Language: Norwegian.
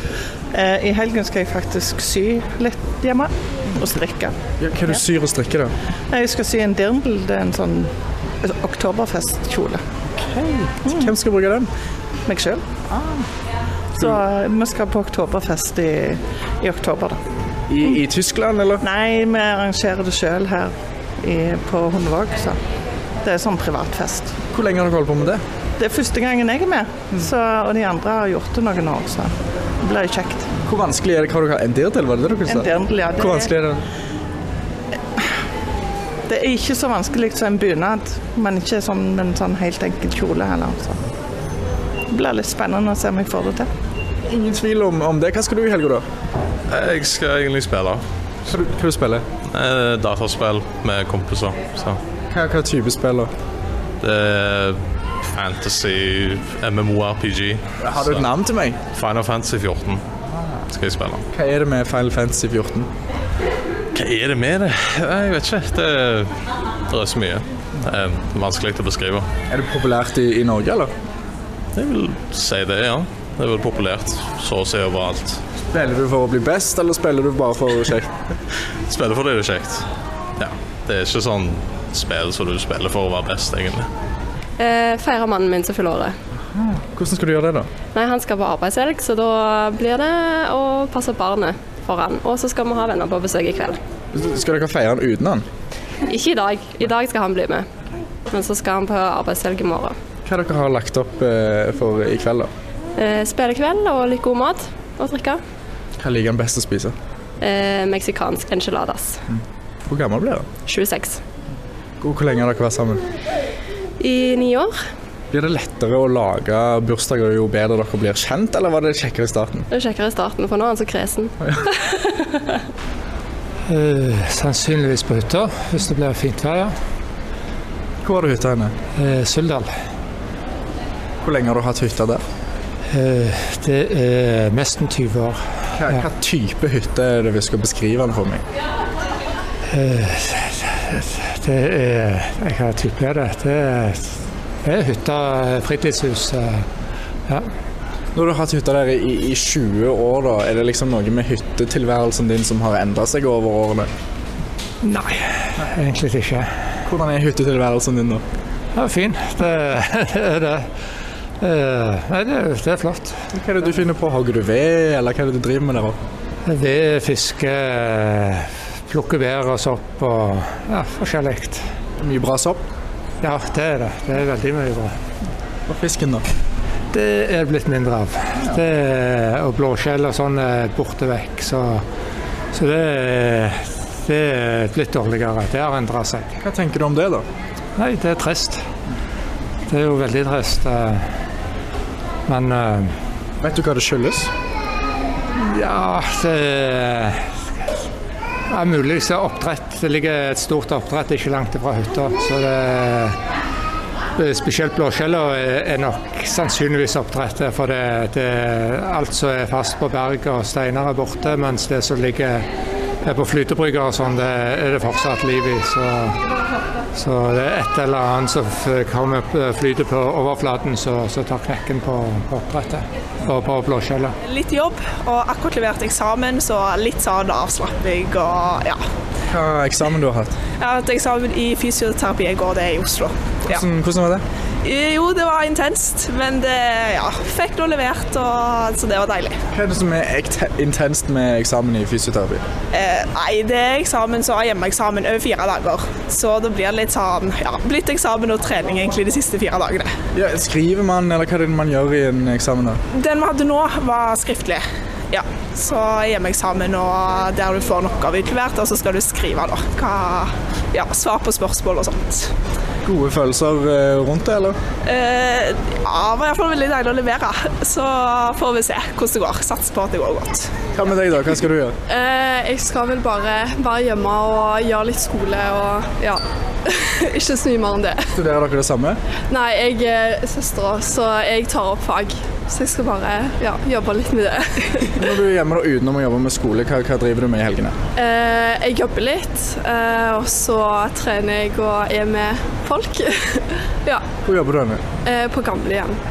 Eh, I helgen skal jeg faktisk sy litt hjemme, og strikke. Ja, hva er det du syr og strikker, da? Jeg skal sy en dirndl. Det er en sånn oktoberfestkjole. Mm. Hvem skal bruke den? Ah. Meg sjøl. Så eh, vi skal på oktoberfest i, i oktober, da. I, i Tyskland, eller? Nei, vi arrangerer det sjøl her i, på Hundevåg, så det er sånn privatfest. Hvor lenge har dere holdt på med det? Det er første gangen jeg er med, Mm. så, og de andre har gjort det noen år, så det blir kjekt. Hvor vanskelig er det? Hva har dere endert til? Var det det dere sa? En dirndl, ja. det- Hvor vanskelig er det? Det er ikke så vanskelig som en bunad, men ikke sånn med en sånn helt enkel kjole heller. Så. Det blir litt spennende å se om jeg får det til. Ingen tvil om, om det. Hva skal du i helga, da? Jeg skal egentlig spille Hva, du, hva du spiller eh, dataspill med kompiser. Så. Hva, hva type spiller? Det er fantasy, MMORPG. Har du et navn til meg? Final Fantasy 14 skal jeg spille. Hva er det med Final Fantasy 14? Hva er det med det? Jeg vet ikke. Det, det er så mye. Det er vanskelig å beskrive. Er det populært i, i Norge, eller? Jeg vil si det, ja. Det er vel populært så å si overalt. Spiller du for å bli best, eller spiller du bare for kjekt? Spille for det er det kjekt. Ja. Det er ikke sånn spill som du spiller for å være best, egentlig. Eh, feirer mannen min som fyller året. Hvordan skal du gjøre det, da? Nei, han skal på arbeidshelg, så da blir det å passe barnet for han. Og så skal vi ha venner på besøk i kveld. Skal dere feire den uten han? Ikke i dag. I dag skal han bli med. Men så skal han på arbeidshelg i morgen. Hva dere har lagt opp eh, for i kveld, da? Eh, Spillekveld og litt god mat og drikke. Hva liker han best å spise? Eh, meksikansk enchiladas. Hvor gammel blir han? 26. Hvor, hvor lenge har dere vært sammen? I ni år. Blir det lettere å lage bursdager jo bedre dere blir kjent, eller var det kjekkere i starten? Det er kjekkere i starten, for nå er han så kresen. Eh, sannsynligvis på hytta, hvis det blir fint vær. ja. Hvor var du hytta henne? Eh, Suldal. Hvor lenge har du hatt hytta der? Eh, det er nesten 20 år. Hva, hva type hytte er det vi skal beskrive den for meg? Det er Jeg har type er det. Det er, det er hytta, eh, fritidshus. eh. Når du har hatt hytta der i, i 20 år, da, er det liksom noe med hyttetilværelsen din som har endra seg over årene? Nei, egentlig ikke. Hvordan er hyttetilværelsen din nå? Det er fin. Det, det er det. Eh, nei, det, det er flott. Hva er det du finner på? Hogger du ved, eller hva er det du driver med der oppe? Ved fiske, eh, plukke bær og sopp og ja, forskjellig. Mye bra sopp. Ja, det er det. Det er veldig mye bra. Og fisken, da? Det er blitt mindre av. Det er, og blåskjell og sånn er borte vekk. Så, så det, er, det er blitt dårligere. Det har endra seg. Hva tenker du om det, da? Nei, det er trist. Det er jo veldig trist. eh. Men eh, Vet du hva det skyldes? ja, det er ja, muligens er oppdrett. Det ligger et stort oppdrett ikke langt fra hytta. Så det, det er spesielt blåskjella er, er nok sannsynligvis oppdrettet. For det, det alt som er fast på berg og steiner er borte, mens det som ligger er på flytebrygger og sånn, det er det fortsatt liv i. Så, så det er et eller annet som f- kommer flyter på overflaten, så, så tar knekken på, på oppdrettet og på blåskjella. Litt jobb, og akkurat levert eksamen, så litt sånn avslapping og ja. Hva eksamen du har hatt? Jeg har hatt eksamen i fysioterapi i går, det er i Oslo. Ja. Hvordan, hvordan var det? Jo, det var intenst, men det ja, fikk nå levert, og, så det var deilig. Hva er det som er ekte- intenst med eksamen i fysioterapi? Eh, nei, det er eksamen som er hjemmeeksamen over fire dager, så det blir litt sånn ja, blitt eksamen og trening egentlig de siste fire dagene. Ja, skriver man, eller hva er det man gjør i en eksamen? da? Den vi hadde nå, var skriftlig. Ja, så hjemmeeksamen og der du får en oppgave utlevert, og så skal du skrive da. Hva, ja, svar på spørsmål og sånt. Gode følelser eh, rundt det, eller? Eh, ja, det var iallfall veldig deilig å levere. Så får vi se hvordan det går. Satser på at det går godt. Hva med deg, da? Hva skal du gjøre? Eh, jeg skal vel bare være hjemme og gjøre litt skole og ja. Ikke så mye mer enn det. Studerer dere det samme? Nei, jeg er søstera, så jeg tar opp fag. Så jeg skal bare ja, jobbe litt med det. Når du er hjemme da, utenom å jobbe med skole, hva, hva driver du med i helgene? Eh, jeg jobber litt, eh, og så trener jeg og er med folk. ja, Hvor jobber du henne? eh, på gamlehjem.